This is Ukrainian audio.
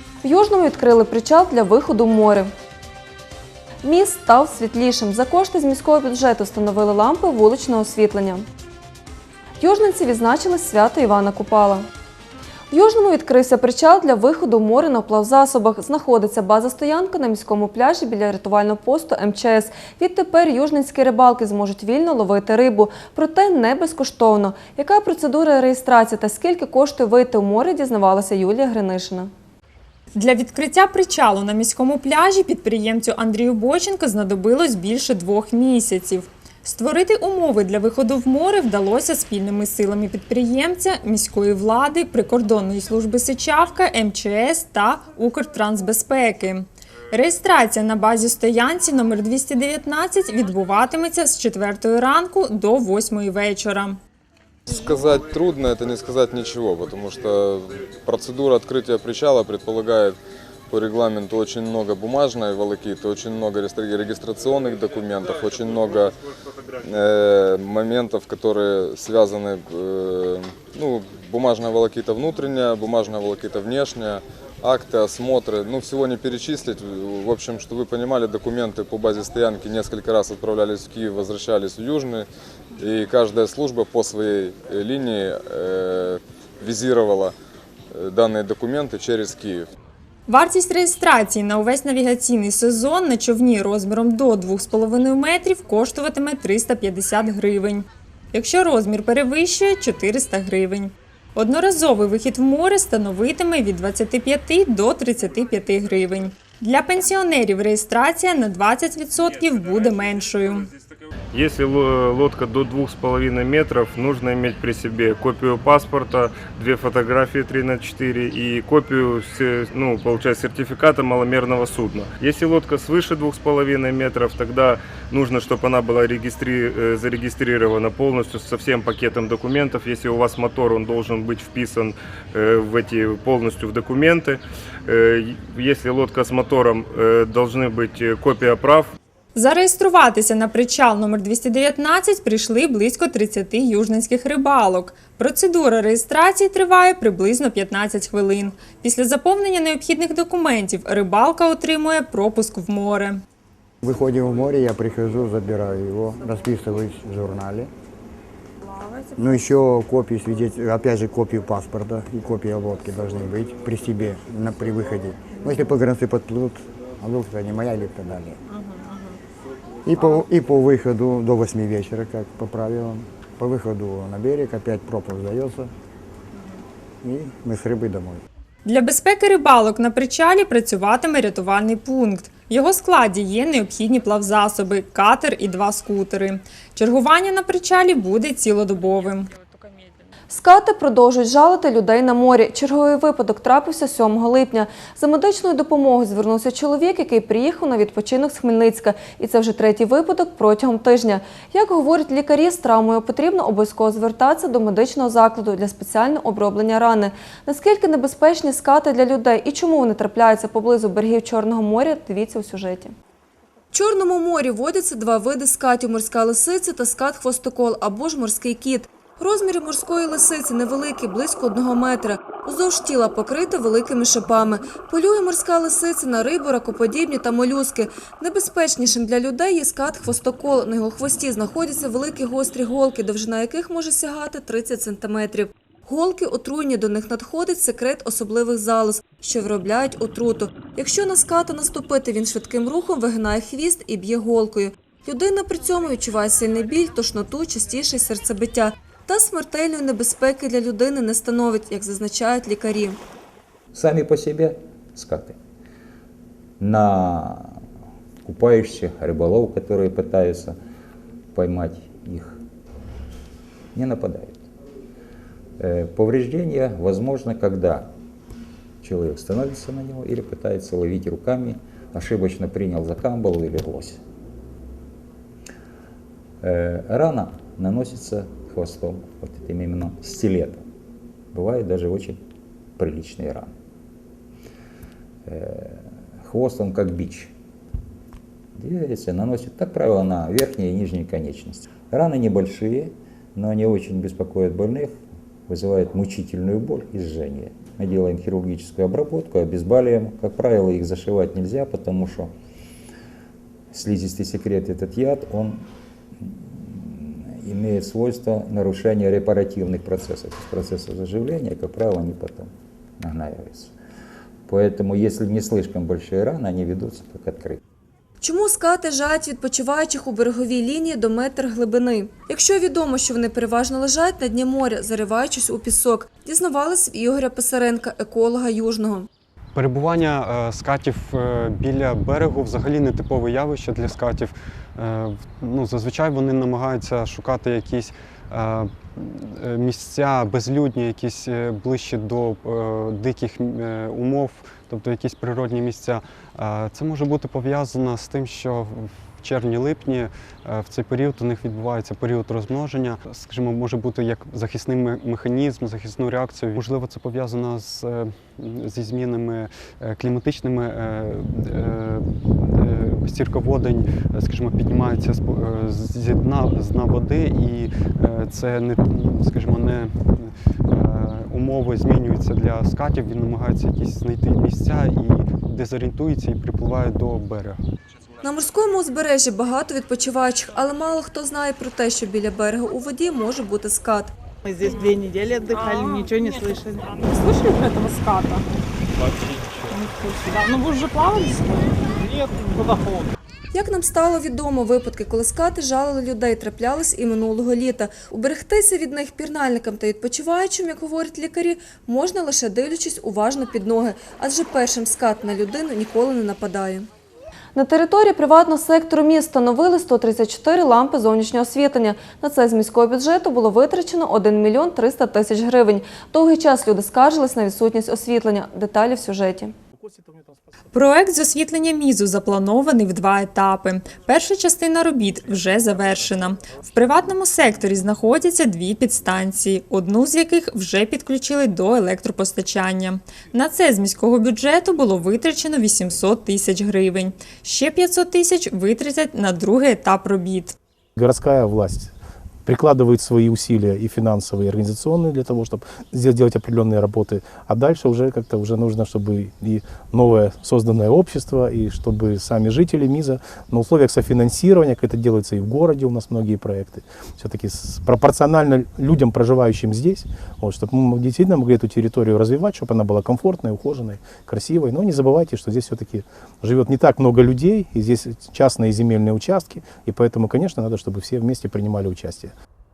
В Южному відкрили причал для виходу в море. Міст став світлішим. За кошти з міського бюджету встановили лампи вуличного освітлення. Южниці відзначили свято Івана Купала. В Южному відкрився причал для виходу море на плавзасобах. Знаходиться база стоянка на міському пляжі біля рятувального посту МЧС. Відтепер южницькі рибалки зможуть вільно ловити рибу, проте не безкоштовно. Яка процедура реєстрації та скільки коштує вийти в море, дізнавалася Юлія Гринишина. Для відкриття причалу на міському пляжі підприємцю Андрію Боченко знадобилось більше двох місяців. Створити умови для виходу в море вдалося спільними силами підприємця, міської влади, прикордонної служби Сичавка, МЧС та Укртрансбезпеки. Реєстрація на базі стоянці номер 219 відбуватиметься з 4 ранку до 8 вечора. Сказать трудно, это не сказать ничего, потому что процедура открытия причала предполагает по регламенту очень много бумажной волокиты, очень много регистрационных документов, очень много э, моментов, которые связаны, э, ну, бумажная волокита внутренняя, бумажная волокита внешняя, акты, осмотры, ну, всего не перечислить. В общем, чтобы вы понимали, документы по базе стоянки несколько раз отправлялись в Киев, возвращались в Южный, и каждая служба по своей линии э, визировала э, данные документы через Киев. Вартість реєстрації на увесь навігаційний сезон на човні розміром до 2,5 метрів коштуватиме 350 гривень. Якщо розмір перевищує 400 гривень. Одноразовий вихід в море становитиме від 25 до 35 гривень. Для пенсіонерів реєстрація на 20% буде меншою. Если ло- лодка до 2,5 метров, нужно иметь при себе копию паспорта, две фотографии 3 на 4 и копию ну, получается, сертификата маломерного судна. Если лодка свыше 2,5 метров, тогда нужно, чтобы она была регистри- э, зарегистрирована полностью со всем пакетом документов. Если у вас мотор, он должен быть вписан э, в эти полностью в документы. Э, Если лодка с мотором, должны быть копия прав, Зареєструватися на причал номер 219 прийшли близько 30 южненських рибалок. Процедура реєстрації триває приблизно 15 хвилин. Після заповнення необхідних документів рибалка отримує пропуск в море. Виходимо в море, я прихожу, забираю його, розписуюсь в журналі. Ну, еще копии свидетель, опять же, копію паспорта і копія лодки должны быть при себе на, при виході. Ну, если погранцы подплывут, а лодка не моя или так далее. И по, и по выходу до 8 вечера, как по правилам, по выходу на берег опять пропуск дается, и мы с рыбой домой. Для безпеки рибалок на причалі працюватиме рятувальний пункт. В його складі є необхідні плавзасоби, катер і два скутери. Чергування на причалі буде цілодобовим. Скати продовжують жалити людей на морі. Черговий випадок трапився 7 липня. За медичною допомогою звернувся чоловік, який приїхав на відпочинок з Хмельницька. І це вже третій випадок протягом тижня. Як говорять лікарі, з травмою потрібно обов'язково звертатися до медичного закладу для спеціального оброблення рани. Наскільки небезпечні скати для людей і чому вони трапляються поблизу берегів Чорного моря, дивіться у сюжеті. В Чорному морі водяться два види скатів – морська лисиця та скат-хвостокол або ж морський кіт. Розміри морської лисиці невеликі, близько одного метра. Уздовж тіла покрите великими шипами. Полює морська лисиця на рибу, ракоподібні та молюски. Небезпечнішим для людей є скат-хвостокол. На його хвості знаходяться великі гострі голки, довжина яких може сягати 30 сантиметрів. Голки отруйні, до них надходить секрет особливих залоз, що виробляють отруту. Якщо на ската наступити, він швидким рухом вигинає хвіст і б'є голкою. Людина при цьому відчуває сильний біль, тошноту, частіше серцебиття та смертельної небезпеки для людини не становить, як зазначають лікарі. Самі по собі скати. На купающих рыболов, которые пытаются поймать их, не нападают. Э, повреждения возможно, когда человек становится на него или пытается ловить руками, ошибочно принял за камбалу или лось. Э, рана наносится хвостом, вот этим именно стилетом. Бывают даже очень приличные раны. Э, Хвост он как бич. двигается, наносит, как правило, на верхние и нижние конечности. Раны небольшие, но они очень беспокоят больных, вызывают мучительную боль и жжение. Мы делаем хирургическую обработку, обезболиваем. Как правило, их зашивать нельзя, потому что слизистый секрет, этот яд, он имеет свойство нарушения репаративных процессов, то есть процессов заживления, как правило, они потом нагнаиваются. Поэтому, если не слишком большие раны, они ведутся как открытые. Чому скати жають відпочиваючих у береговій лінії до метр глибини? Якщо відомо, що вони переважно лежать на дні моря, зариваючись у пісок, дізнавались в Ігоря Писаренка, еколога южного. Перебування е, скатів е, біля берегу взагалі не типове явище для скатів. Е, ну, зазвичай вони намагаються шукати якісь е, е, місця безлюдні, якісь ближчі ближче до е, диких е, умов, тобто якісь природні місця. Е, Це може бути пов'язано з тим, що червні-липні е, в цей період у них відбувається період розмноження. Скажімо, може бути як захисний механізм, захисну реакцію. Можливо, це пов'язано з, е, зі змінами е, кліматичними. Стірководень, скажімо, піднімається з дна, з дна води, і це не, скажімо, не умови змінюються для скатів. Він намагається якісь знайти місця і дезорієнтується і припливає до берега. На морському узбережжі багато відпочиваючих, але мало хто знає про те, що біля берега у воді може бути скат. Ми здесь дві недели отдыхали, нічого не слышали. Не слышали про этого ската? Вообще. Ну, ну ви вже плавали? Ні, вода. Як нам стало відомо, випадки, коли скати жалили людей, траплялись і минулого літа. Уберегтися від них пірнальникам та відпочиваючим, як говорять лікарі, можна лише дивлячись уважно під ноги, адже першим скат на людину ніколи не нападає. На території приватного сектору міст встановили 134 лампи зовнішнього освітлення. На це з міського бюджету було витрачено 1 мільйон 300 тисяч гривень. Довгий час люди скаржились на відсутність освітлення. Деталі в сюжеті. Проект з освітлення мізу запланований в два етапи. Перша частина робіт вже завершена. В приватному секторі знаходяться дві підстанції, одну з яких вже підключили до електропостачання. На це з міського бюджету було витрачено 800 тисяч гривень. Ще 500 тисяч витратять на другий етап робіт. городская власть прикладывает свои усилия и финансовые, и организационные для того, чтобы сделать определенные работы. А дальше уже как-то уже нужно, чтобы и новое созданное общество, и чтобы сами жители МИЗа на условиях софинансирования, как это делается и в городе, у нас многие проекты, все-таки пропорционально людям, проживающим здесь, вот, чтобы мы действительно могли эту территорию развивать, чтобы она была комфортной, ухоженной, красивой. Но не забывайте, что здесь все-таки живет не так много людей, и здесь частные земельные участки, и поэтому, конечно, надо, чтобы все вместе принимали участие.